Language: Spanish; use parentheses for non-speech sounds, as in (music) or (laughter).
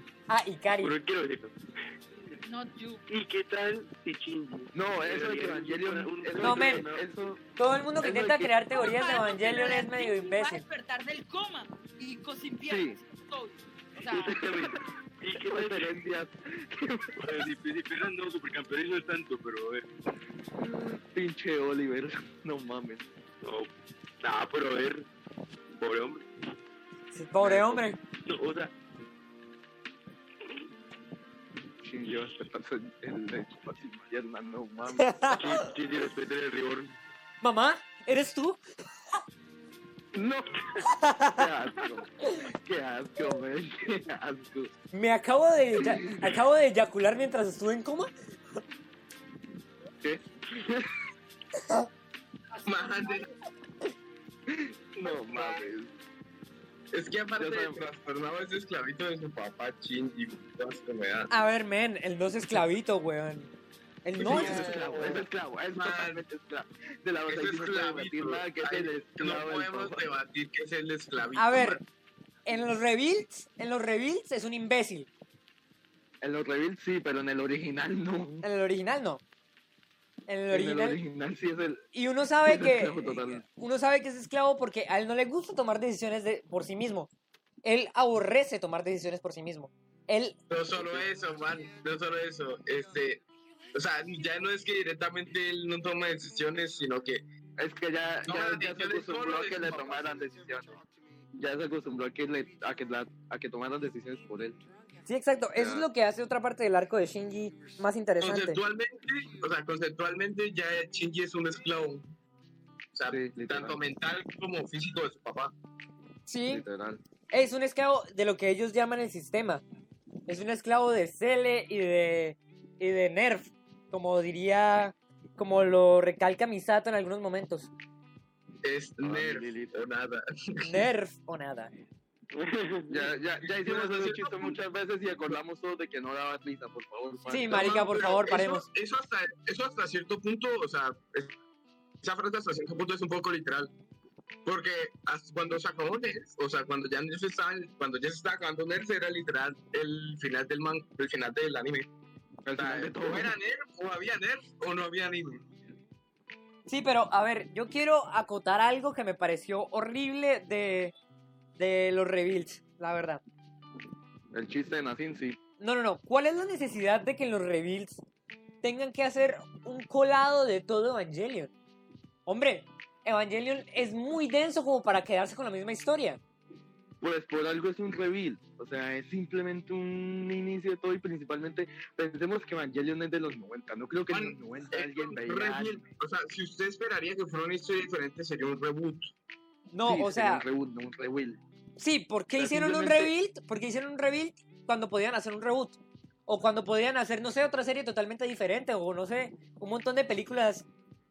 Ah, Ikari. Pero quiero decirlo. Not you. ¿Y qué tal si Shinji? No, eso de que Pero Evangelion... un- eso- No, eso- men. Eso... Todo el mundo que Es lo intenta que- crear teorías de Ojalá, Evangelion porque es medio Va a imbécil. despertar del coma y cosimpiar. O sea, Exactamente. ¿Y qué tal si- (laughs) Referencias. Bueno, si, si pierdan, no, supercampeones no es tanto, pero a ver. Pinche Oliver. (laughs) No mames. No, nada, pero a ver. Pobre hombre. Sí, Pobre (laughs) hombre. No, o sea, Shinji Dios. despertarse el- el lecho para su pierna, No mames. Shin- Shinji respeta el Reborn. (laughs) Mamá, ¿eres tú? No. Qué asco. Qué asco, men. Qué asco. Me acabo de, ya- acabo de eyacular mientras estuve en coma. ¿Qué? Madre, No mames. es que aparte Ya de sabemos. trastornado es esclavito de su papá, chin, y todas comedias. A ver, men, el no es esclavito, weón. El no Sí, es es esclavito. esclavo, es esclavo, es eh. Man. totalmente esclavo. De la verdad, Es aquí no puedo debatir esclavito. nada que es el Ay, No esclavo del podemos papá. debatir que es el esclavito. A ver, man. en los rebuilds, en los rebuilds es un imbécil. En los reveals sí, pero en el original no. En el original no. En el En el original. original sí es el. Y uno sabe (laughs) Es que esclavo total. uno sabe que es esclavo porque a él no le gusta tomar decisiones de, por sí mismo. Él aborrece tomar decisiones por sí mismo. Él No solo eso, man, no solo eso. Este, o sea, ya no es que directamente él no toma decisiones, sino que Es que ya, No, ya, ya se la decisión es acostumbró solo a de que su le papá. tomaran decisiones. Ya se acostumbró a que, le, a que, la- a que tomaran decisiones por él. Sí, exacto. Eso es lo que hace otra parte del arco de Shinji más interesante. conceptualmente, o sea, conceptualmente ya Shinji es un esclavo. O sea, Sí, literal. tanto mental como físico de su papá. Sí, Literal. Es un esclavo de lo que ellos llaman el sistema. Es un esclavo de Cele y de, y de Nerf, como diría, como lo recalca Misato en algunos momentos. Es Ah, nerd Lilith. o nada. Nerf o nada. Ya, ya, ya hicimos ese chiste muchas veces y acordamos todos de que no daba risa, por favor. para. Sí, marica, por favor, paremos. Eso, eso hasta, eso hasta cierto punto, o sea, es- esa frase hasta cierto punto es un poco literal. Porque hasta cuando se acabó Nerf, o sea, cuando ya Nerf estaba, cuando ya se estaba acabando Nerf, era literal el final del man, el final del anime. O Al sea, final de todo. o era Nerf, o había Nerf, o no había anime. Sí, pero a ver, yo quiero acotar algo que me pareció horrible de, de los reveals, la verdad. El chiste de Nacin, sí. No, no, no. ¿Cuál es la necesidad de que en los reveals tengan que hacer un colado de todo Evangelion? Hombre, Evangelion es muy denso como para quedarse con la misma historia. Pues por algo es un reveal. O sea, es simplemente un inicio de todo y principalmente pensemos que Evangelion es de los 90. No creo que en Man, los 90 alguien Un veía. reveal, O sea, si usted esperaría que fuera una historia diferente, sería un reboot. No, Sí, o sería sea, Un reboot, no un reveal. sí, ¿por qué sea, hicieron un simplemente- reveal? ¿Por qué hicieron un reveal cuando podían hacer un reboot? O cuando podían hacer, no sé, otra serie totalmente diferente, o no sé, un montón de películas